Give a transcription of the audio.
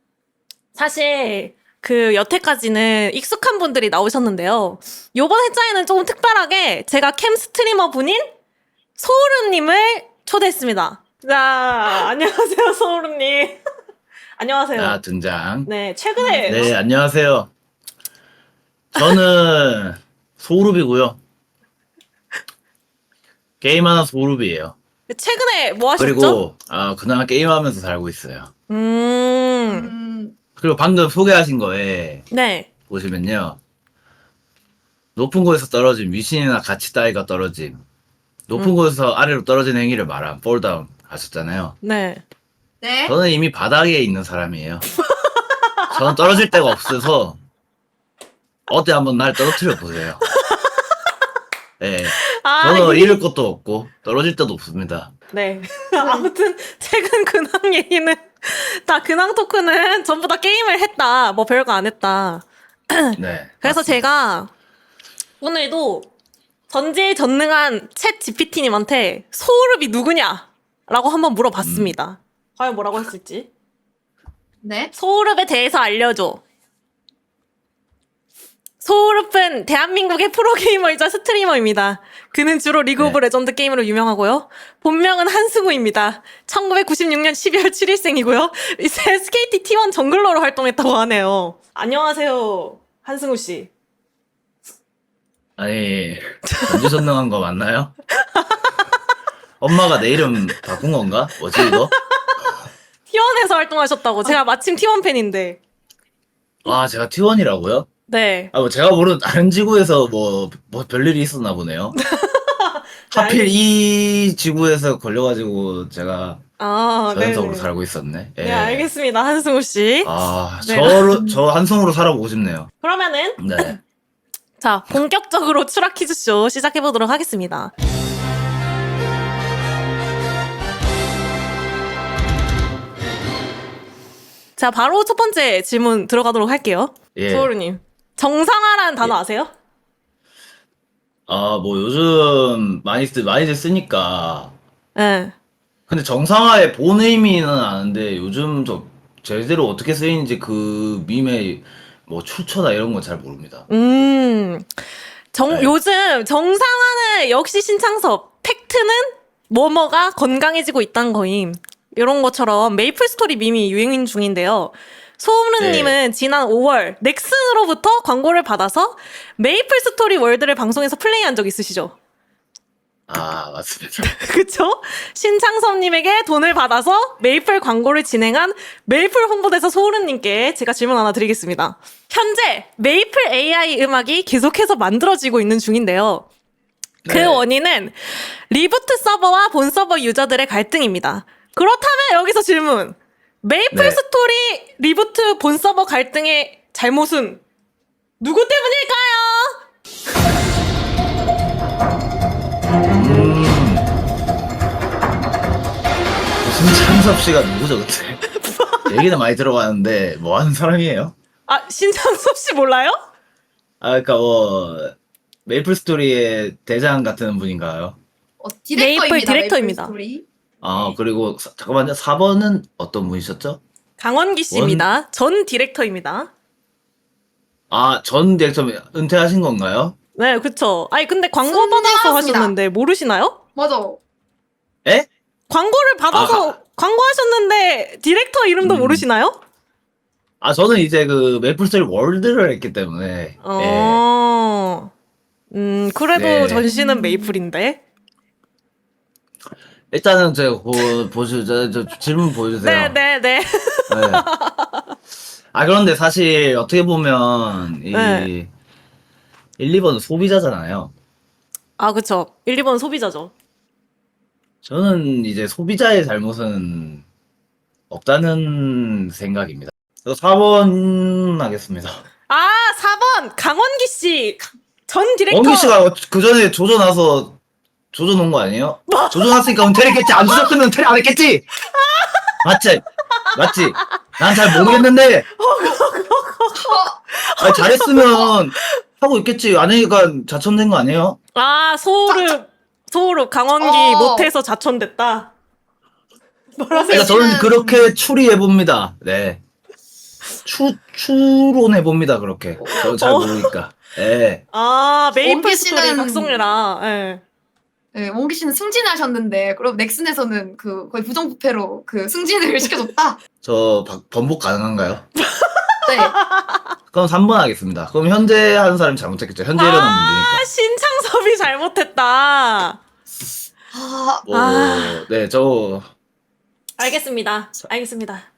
사실, 그, 여태까지는 익숙한 분들이 나오셨는데요. 요번 회차에는 조금 특별하게 제가 캠 스트리머 분인 소우르님을 초대했습니다. 자, 안녕하세요, 소우르님. 안녕하세요. 아, 등장. 네, 최근에. 네, 안녕하세요. 저는 소울룹이고요. 게임하는 소울룹이에요. 최근에 뭐 하셨죠? 그리고 아, 그나마 게임하면서 살고 있어요. 음, 음, 그리고 방금 소개하신 거에 네. 보시면요. 높은 곳에서 떨어진 위신이나 가치 따위가 떨어짐. 높은 음. 곳에서 아래로 떨어지는 행위를 말함. 폴다운 하셨잖아요. 네. 네. 저는 이미 바닥에 있는 사람이에요. 저는 떨어질 데가 없어서 어디 한번 날 떨어뜨려 보세요. 네, 아, 저는 이- 잃을 것도 없고 떨어질 데도 없습니다. 네. 아무튼 최근 근황 얘기는 다 근황 토크는 전부 다 게임을 했다. 뭐 별거 안 했다. 네. 그래서 맞습니다. 제가 오늘도 전지전능한 챗 GPT님한테 소울읍이 누구냐라고 한번 물어봤습니다. 과연 뭐라고 했을지. 네. 소울읍에 대해서 알려줘. 소울읍은 대한민국의 프로게이머이자 스트리머입니다. 그는 주로 리그 오브 네. 레전드 게임으로 유명하고요. 본명은 한승우입니다. 1996년 12월 7일생이고요. 이제 SKT T1 정글러로 활동했다고 하네요. 안녕하세요. 한승우 씨. 아니 전지전능한 거 맞나요? 엄마가 내 이름 바꾼 건가? 뭐지 이거? T1에서 활동하셨다고. 제가 마침 T1 팬인데. 아 제가 T1이라고요? 네. 아 뭐 제가 모르는 다른 지구에서 뭐, 뭐 별일이 있었나 보네요. 하필 이 지구에서 걸려가지고 제가 아, 네. 저연석으로 살고 있었네. 예. 네, 알겠습니다. 한승우 씨. 아, 네. 저로, 저 한송으로 살아보고 싶네요. 그러면은 네. 자, 본격적으로 추락 퀴즈쇼 시작해 보도록 하겠습니다. 자, 바로 첫 번째 질문 들어가도록 할게요. 예. 소울님. 정상화라는 단어 예. 아세요? 아, 뭐 요즘 많이 쓰, 많이들 쓰니까. 네. 근데 정상화의 본 의미는 아는데 요즘 저 제대로 어떻게 쓰이는지 그 밈의 뭐 출처나 이런 건 잘 모릅니다. 음. 정, 네. 요즘 정상화는 역시 신창섭. 팩트는 뭐뭐가 건강해지고 있다는 거임. 이런 것처럼 메이플 스토리 밈이 유행 중인데요. 소음르님은 지난 5월 넥슨으로부터 광고를 받아서 메이플 스토리 월드를 방송에서 플레이한 적 있으시죠? 아, 맞습니다. 그쵸? 신창섭님에게 돈을 받아서 메이플 광고를 진행한 메이플 홍보대사 소우르님께 제가 질문 하나 드리겠습니다. 현재 메이플 AI 음악이 계속해서 만들어지고 있는 중인데요. 그 네. 원인은 리부트 서버와 본 서버 유저들의 갈등입니다. 그렇다면 여기서 질문. 메이플 네. 스토리 리부트 본 서버 갈등의 잘못은 누구 때문일까요? 음. 무슨 참섭 씨가 누구죠, 그때? 얘기는 많이 들어봤는데, 뭐 하는 사람이에요? 아, 신창섭 씨 몰라요? 아, 그니까 뭐, 메이플 스토리의 대장 같은 분인가요? 어, 디렉터입니다. 메이플 디렉터입니다. 메이플 아, 그리고, 사- 잠깐만요. 4번은 어떤 분이셨죠? 강원기 씨입니다. 전 디렉터입니다. 아, 전 디렉터 은퇴하신 건가요? 네, 그쵸. 아니, 근데 광고 받아서. 하셨는데 모르시나요? 맞아. 에? 광고를 받아서 아하. 광고하셨는데 디렉터 이름도 음. 모르시나요? 아, 저는 이제 그 메이플 스토리 월드를 했기 때문에. 예. 어. 음, 그래도 네. 전시는 메이플인데. 일단은 제가 보, 보시, 저, 저 질문 보여주세요. 네, 네, 네. 네. 아, 그런데 사실 어떻게 보면, 이, 네. 1, 2번은 소비자잖아요. 아, 그쵸. 1, 2번 소비자죠. 저는 이제 소비자의 잘못은 없다는 생각입니다. 그래서 4번 하겠습니다. 아, 4번 강원기 씨. 전 디렉터 원기 씨가 그 전에 조져 나서 조져 놓은 거 아니에요? 조져 놨으니까 은퇴를 했겠지. 안 조졌으면 은퇴를 안 했겠지. 맞지? 맞지? 난 잘 모르겠는데. 아니, 잘했으면 하고 있겠지. 아내가 자천된 거 아니에요? 아 소울을 소울을 강원기 어. 못해서 자천됐다. 뭐라세요? 그러니까 저는 그렇게 추리해 봅니다. 네. 추 추론해 봅니다. 그렇게. 저잘 어. 모르니까. 예. 아 메이플 스토리 씨는- 각성해라. 예. 네, 원기 씨는 승진하셨는데 그럼 넥슨에서는 그 거의 부정부패로 그 승진을 시켜줬다. 저 박- 번복 가능한가요? 네. 그럼 3번 하겠습니다. 그럼 현재 하는 사람이 잘못했겠죠. 현재 일어난 문제니까. 아 신창섭이 잘못했다. 아, 뭐, 아. 네, 저 알겠습니다. 알겠습니다.